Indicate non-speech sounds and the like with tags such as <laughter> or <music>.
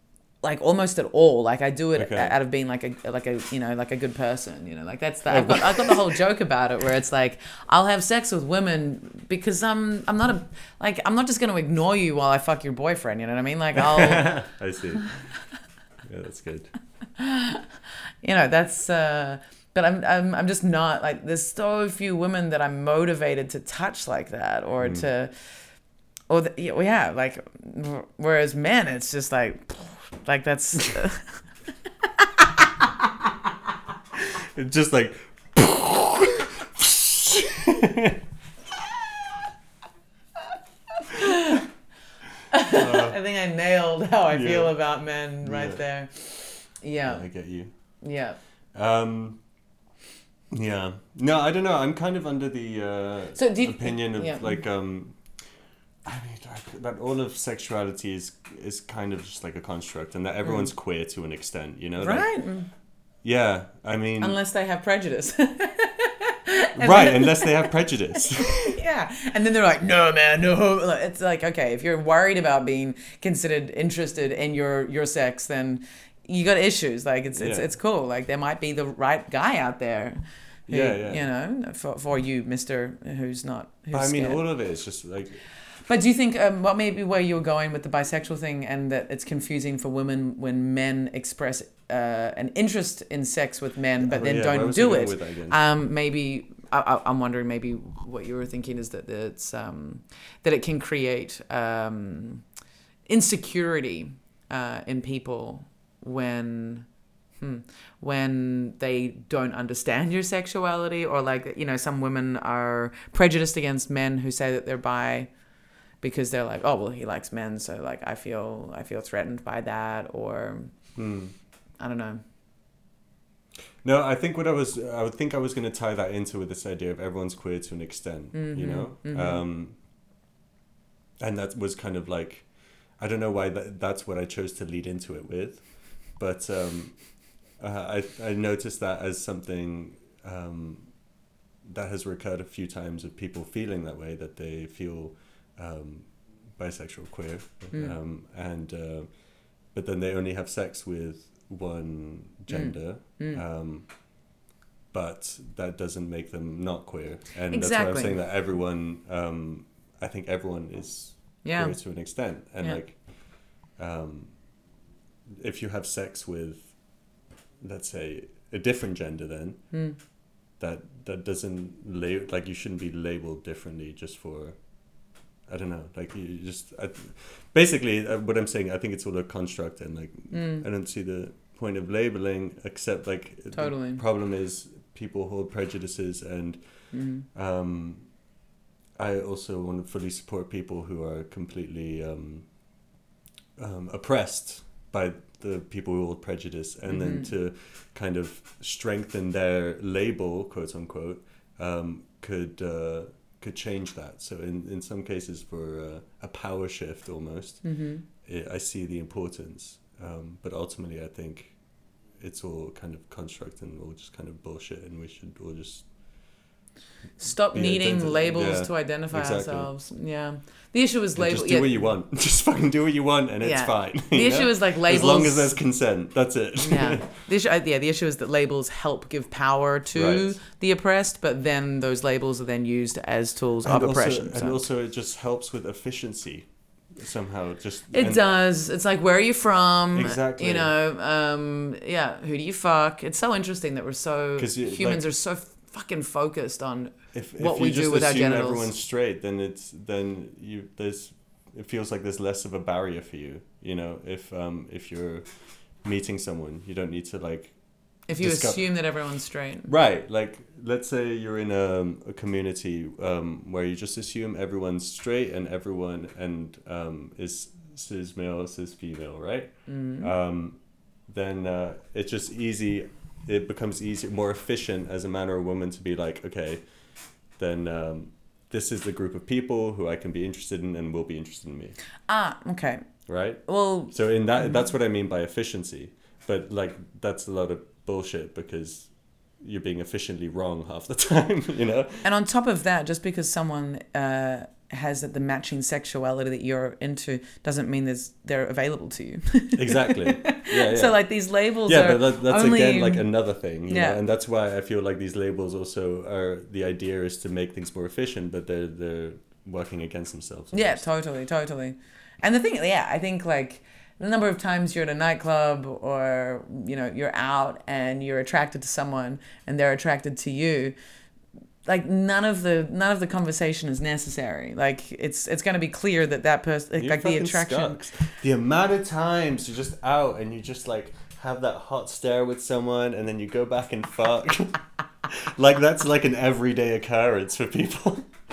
like almost at all. Like I do it Okay. out of being like a like a you know like a good person. You know, like that's the I've got I've got the whole joke about it where it's like I'll have sex with women because I'm I'm not a like I'm not just gonna ignore you while I fuck your boyfriend. You know what I mean? Like <laughs> I'll i see yeah that's good you know that's uh but I'm, I'm i'm just not like there's so few women that i'm motivated to touch like that or to or the, yeah, well, yeah like wh- whereas men it's just like like that's It's just like. i think i nailed how i feel Yeah. about men right Yeah. there yeah I get you. yeah Um, yeah. No, I don't know. I'm kind of under the uh, So do you- opinion of yeah. like. Um, I mean, like, that all of sexuality is is kind of just like a construct, and that everyone's queer to an extent, you know. Like, Mm. right Mm. yeah, I mean, unless they have prejudice <laughs> right, unless they have <laughs> prejudice. yeah and then they're like no man no Like, it's like okay if you're worried about being considered interested in your your sex then you got issues like it's it's, Yeah. it's cool like there might be the right guy out there who, Yeah, yeah. you know for, for you mister who's not who's I mean, scared. all of it is just like but do you think um, what maybe where you were going with the bisexual thing and that it's confusing for women when men express uh, an interest in sex with men but then Oh, yeah, where don't was I do going it with that again? um, maybe I, I, I'm wondering. Maybe what you were thinking is that it's um, that it can create um, insecurity uh, in people when hmm, when they don't understand your sexuality, or like you know, some women are prejudiced against men who say that they're bi because they're like, oh well, he likes men, so like I Hmm. feel I feel threatened by that, or I don't know. No, I think what I was, I would think I was going to tie that into with this idea of everyone's queer to an extent, Mm-hmm. you know, um, and that was kind of like, I don't know why that, that's what I chose to lead into it with, but um, uh, I I noticed that as something um, that has recurred a few times of people feeling that way that they feel um, bisexual queer, um, and uh, but then they only have sex with one gender. Um, but that doesn't make them not queer, and that's why I'm Exactly. saying that everyone, um, I think everyone is Yeah. queer to an extent, and Yeah. like, um, if you have sex with let's say a different gender then Hmm. that that doesn't la- like you shouldn't be labeled differently just for i don't know like you just I, basically uh, what i'm saying i think it's all a construct and like Hmm. i don't see the point of labeling except like the Totally. problem is people hold prejudices and Mm-hmm. um i also want to fully support people who are completely um um, oppressed by the people who hold prejudice, and then to kind of strengthen their label, quote unquote, um, could uh, could change that. So in, in some cases, for uh, a power shift almost, Mm-hmm. eh, i I see the importance. Um, but ultimately, I think it's all kind of construct and all just kind of bullshit, and we should all just Stop Yeah, needing identity- labels yeah, to identify exactly. ourselves. Yeah. The issue is label. just do yeah, what you want. <laughs> Just fucking do what you want, and it's Yeah. fine. The you issue know? is like labels. As long as there's consent, that's it. <laughs> <laughs> yeah. The issue, uh, yeah, the issue is that labels help give power to Right. the oppressed, but then those labels are then used as tools of also, oppression. And so. also, it just helps with efficiency somehow. Just It and- does. It's like where are you from? Exactly. You know, um, yeah. Who do you fuck? It's so interesting that we're so 'Cause you- humans like- are so fucking focused on If, if what you we just do with our assume genitals. everyone's straight, then it's then you there's it feels like there's less of a barrier for you. You know, if um if you're meeting someone, you don't need to like if you discover- assume that everyone's straight. right like let's say you're in a, a community um where you just assume everyone's straight and everyone and um is cis male cis female right um, then uh, it's just easy. It becomes easy, more efficient as a man or a woman to be like, okay, then um, this is the group of people who I can be interested in and will be interested in me, Ah, okay. right? Well, So in that, Mm-hmm. that's what I mean by efficiency. But like, that's a lot of bullshit because you're being efficiently wrong half the <laughs> time, you know? and on top of that, just because someone uh, has the matching sexuality that you're into doesn't mean there's they're available to you. <laughs> Exactly. Yeah, yeah. So like these labels yeah, are but that, that's only again like another thing, you Yeah. know, and that's why I feel like these labels also are the idea is to make things more efficient, but they're they're working against themselves. Yeah, totally, totally. And the thing, yeah, I think like the number of times you're at a nightclub or you know you're out and you're attracted to someone and they're attracted to you, like none of the none of the conversation is necessary. Like it's it's going to be clear that that person You like the fucking attraction. scucks. The amount of times you're just out and you just like have that hot stare with someone, and then you go back and <laughs> fuck. like that's like an everyday occurrence for <laughs> people. <laughs>